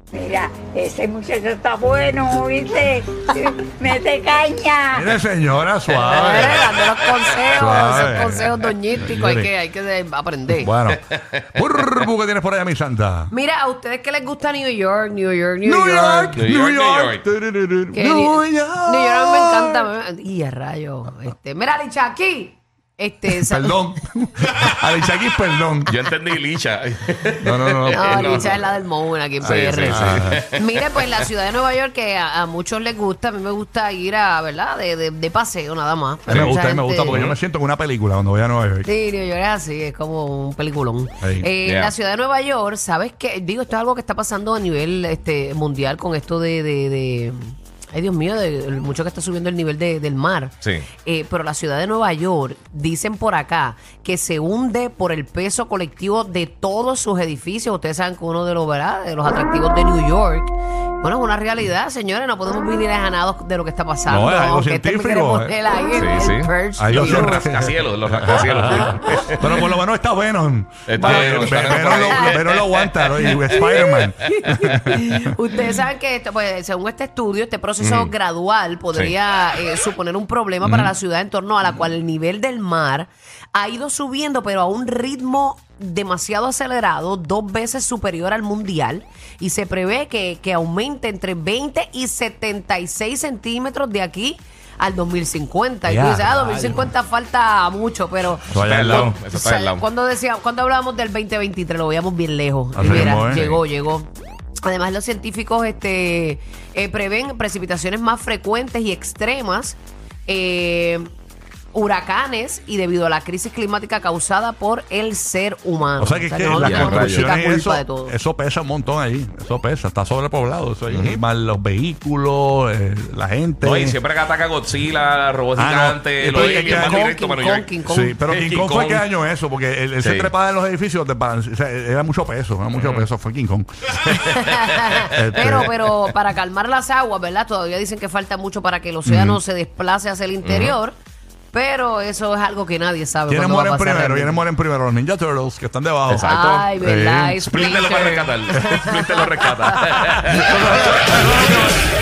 Mira, ese muchacho está bueno, ¿viste? Mete caña. Mire, señora, Eh, suave. dando los consejos, Suave. esos consejos doñísticos. Hay Señores. que, hay que aprender. Bueno, burbu que tienes por allá, mi santa. Mira, ¿a ustedes qué les gusta New York? New York, New, New York, New New York, York. Turururu. Que New New York York. me encanta. me- Y a rayo. Este, mira, Licha, aquí. Este, sa- Perdón. A Lichaquis, perdón. Yo entendí Licha. No, no, no. No, No, Licha no. es la del Moon aquí en Ah, Sí, PR. sí, sí. Mire, pues la ciudad de Nueva York que a, a muchos les gusta, a mí me gusta ir a, ¿verdad? De, de- de paseo nada más. A mí me Mucha gusta, a mí me gente- gusta porque yo me siento en una película cuando voy a Nueva York. Sí, New York es así, es como un peliculón. Ahí. Eh, Yeah. La ciudad de Nueva York, ¿sabes qué? Digo, esto es algo que está pasando a nivel este, mundial con esto de, de- de- Ay, Dios mío, de, de- mucho que está subiendo el nivel de- del mar. Sí. Eh, pero la ciudad de Nueva York, dicen por acá, que se hunde por el peso colectivo de todos sus edificios. Ustedes saben que uno de los, ¿verdad? de los atractivos de New York. Bueno, es una realidad, señores. No podemos vivir alejados de lo que está pasando. No, es algo que este me quiere científico, eh. poner ahí en Sí, el sí. perch Ahí lo de Los siento. York. rascacielos, los rascacielos. Pero por lo menos está Venom. Está Venom, está Venom por ahí. Venom lo- Venom lo aguanta, ¿no? y Spider-Man. Ustedes saben que esto, pues, según este estudio, este proceso gradual podría eh, suponer un problema para la ciudad en torno a la cual el nivel del mar ha ido subiendo, pero a un ritmo demasiado acelerado, dos veces superior al mundial, y se prevé que, que aumente entre 20 y 76 centímetros de aquí al 2050. Y tú Ya, dices, ah, 2050 falta mucho, pero... Eso allá al lado. Eso está al lado. Cuando decía, cuando hablábamos del 2023, lo veíamos bien lejos. Así Y mira, mismo es. llegó, llegó. Además, los científicos este, eh, prevén precipitaciones más frecuentes y extremas, eh, huracanes y debido a la crisis climática causada por el ser humano. O sea que, es que nosotros las ya, tenemos construcciones mucha y eso, culpa de todo. eso pesa un montón ahí. Eso pesa, está sobrepoblado. Eso ahí, y más los vehículos, eh, la gente. No, y siempre que ataca Godzilla, robots Ah, no. gigantes, lo Entonces, es King bien más Kong, directo King para New Kong, York. King Kong. Sí, pero King, King Kong fue Kong. qué año eso, porque él, él se Sí. trepaba en los edificios, de, para- o sea, era mucho peso, era mucho peso, fue King Kong. Este, pero, pero para calmar las aguas, ¿verdad? Todavía dicen que falta mucho para que el océano se desplace hacia el interior. Pero eso es algo que nadie sabe. ¿Quiénes cuándo va a mueren pasar primero? realmente. ¿Quiénes mueren primero? Los Ninja Turtles, que están debajo. Exacto. Ay, verdad. Sí. es Splinter lo va a rescatar. Splinter lo rescata.